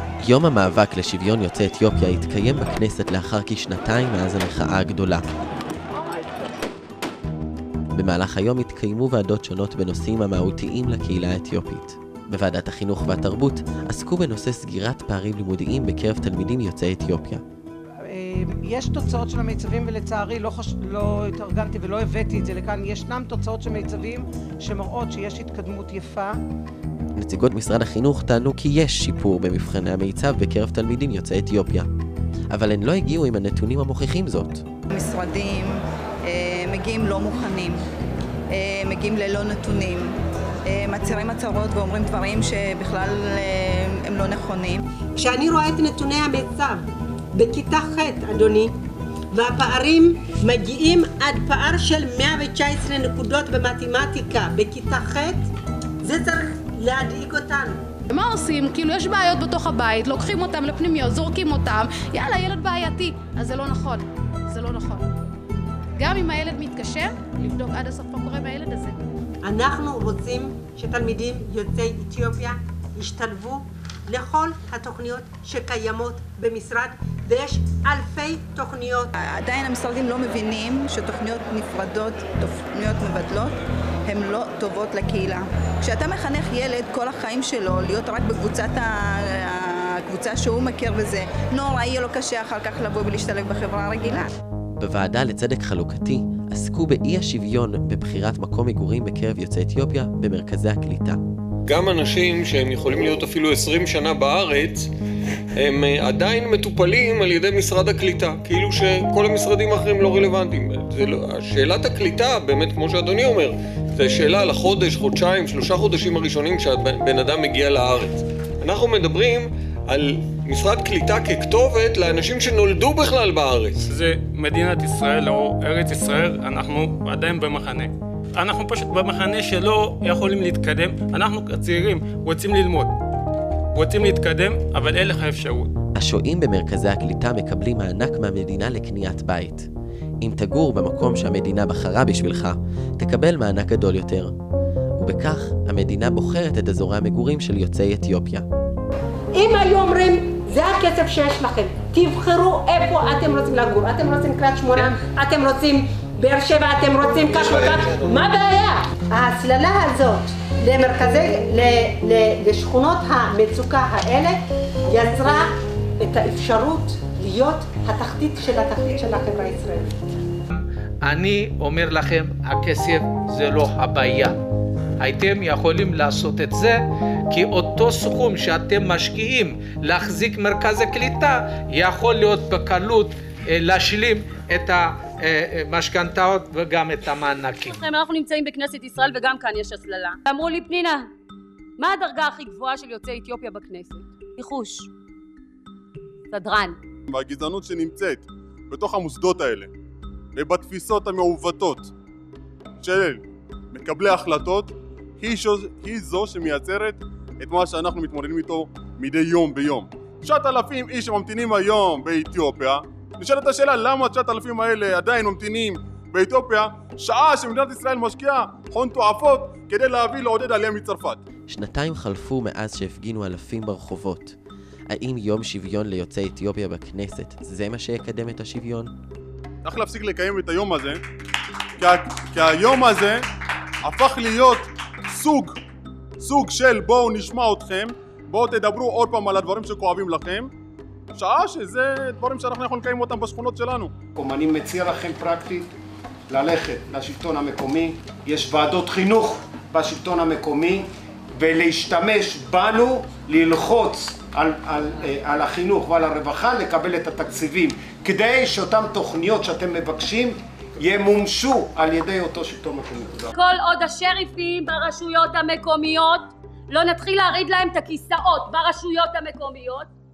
יום המאבק לשוויון יוצאי אתיופיה התקיים בכנסת לאחר כשנתיים מאז המחאה הגדולה. במהלך היום התקיימו ועדות שונות בנושאים המהותיים לקהילה האתיופית. בוועדת החינוך והתרבות עסקו בנושא סגירת פערים לימודיים בקרב תלמידים יוצאי אתיופיה. יש תוצאות של המיצבים ולצערי לא, חוש... לא התארגנתי ולא הבאתי את זה לכאן, ישנם תוצאות של מיצבים שמראות שיש התקדמות יפה. נציגות משרד החינוך טענו כי יש שיפור במבחני המיצב בקרב תלמידים יוצאי אתיופיה, אבל הן לא הגיעו עם הנתונים המוכיחים זאת. המשרדים אה, מגיעים לא מוכנים, אה, מגיעים ללא נתונים, אה, מצהירים הצהרות ואומרים דברים שבכלל הם לא נכונים. כשאני רואה את נתוני המיצב בכיתה ח', אדוני, והפערים מגיעים עד פער של 119 נקודות במתמטיקה בכיתה ח', זה צריך להדאיג אותנו. מה עושים? כאילו יש בעיות בתוך הבית, לוקחים אותם לפנימיות, זורקים אותם, יאללה, ילד בעייתי. אז זה לא נכון, זה לא נכון. גם אם הילד מתקשר, לבדוק עד הסוף מה קורה עם הילד הזה. אנחנו רוצים שתלמידים יוצאי אתיופיה ישתלבו לכל התוכניות שקיימות במשרד, ויש אלפי תוכניות. עדיין המשרדים לא מבינים שתוכניות נפרדות, תוכניות מבדלות, הן לא טובות לקהילה. כשאתה מחנך ילד כל החיים שלו להיות רק בקבוצת הקבוצה שהוא מכיר וזה, נורא יהיה לו קשה אחר כך לבוא ולהשתלב בחברה הרגילה. בוועדה לצדק חלוקתי עסקו באי השוויון בבחירת מקום מגורים בקרב יוצאי אתיופיה במרכזי הקליטה. גם אנשים שהם יכולים להיות אפילו 20 שנה בארץ, הם אה, עדיין מטופלים על ידי משרד הקליטה, כאילו שכל המשרדים האחרים לא רלוונטיים. לא, שאלת הקליטה, באמת, כמו שאדוני אומר, זה שאלה לחודש, חודשיים, שלושה חודשים הראשונים שהבן אדם מגיע לארץ. אנחנו מדברים על משרד קליטה ככתובת לאנשים שנולדו בכלל בארץ. זה מדינת ישראל או ארץ ישראל, אנחנו עדיין במחנה. אנחנו פשוט במחנה שלא יכולים להתקדם. אנחנו הצעירים רוצים ללמוד, רוצים להתקדם, אבל אין לך אפשרות. השוהים במרכזי הקליטה מקבלים מענק מהמדינה לקניית בית. אם תגור במקום שהמדינה בחרה בשבילך, תקבל מענק גדול יותר. ובכך המדינה בוחרת את אזורי המגורים של יוצאי אתיופיה. אם היו אומרים, זה הכסף שיש לכם, תבחרו איפה אתם רוצים לגור. אתם רוצים קריית שמונה, אתם רוצים באר שבע, אתם רוצים כך וכך, מה הבעיה? ההסללה הזאת למרכזי, לשכונות המצוקה האלה יצרה את האפשרות להיות התחתית של התחתית של החברה הישראלית. אני אומר לכם, הכסף זה לא הבעיה. הייתם יכולים לעשות את זה כי אותו סכום שאתם משקיעים להחזיק מרכז הקליטה יכול להיות בקלות להשלים את המשכנתאות וגם את המענקים. אנחנו נמצאים בכנסת ישראל וגם כאן יש הסללה. אמרו לי פנינה, מה הדרגה הכי גבוהה של יוצאי אתיופיה בכנסת? ניחוש. סדרן. והגזענות שנמצאת בתוך המוסדות האלה ובתפיסות המעוותות של מקבלי החלטות היא, שו, היא זו שמייצרת את מה שאנחנו מתמודדים איתו מדי יום ביום. 9,000 איש שממתינים היום באתיופיה נשאלת השאלה למה 9,000 האלה עדיין ממתינים באתיופיה שעה שמדינת ישראל משקיעה הון תועפות כדי להביא לעודד עלייה מצרפת. שנתיים חלפו מאז שהפגינו אלפים ברחובות. האם יום שוויון ליוצאי אתיופיה בכנסת זה מה שיקדם את השוויון? צריך להפסיק לקיים את היום הזה כי, כי היום הזה הפך להיות סוג, סוג של בואו נשמע אתכם בואו תדברו עוד פעם על הדברים שכואבים לכם. שעה שזה דברים שאנחנו יכולים לקיים אותם בשכונות שלנו. אני מציע לכם פרקטית ללכת לשלטון המקומי, יש ועדות חינוך בשלטון המקומי ולהשתמש בנו ללחוץ על, על, על החינוך ועל הרווחה לקבל את התקציבים. כדי שאותן תוכניות שאתם מבקשים ימומשו על ידי אותו שלטון מקומי. כל עוד השריפים ברשויות המקומיות לא נתחיל להרעיד להם את הכיסאות ברשויות המקומיות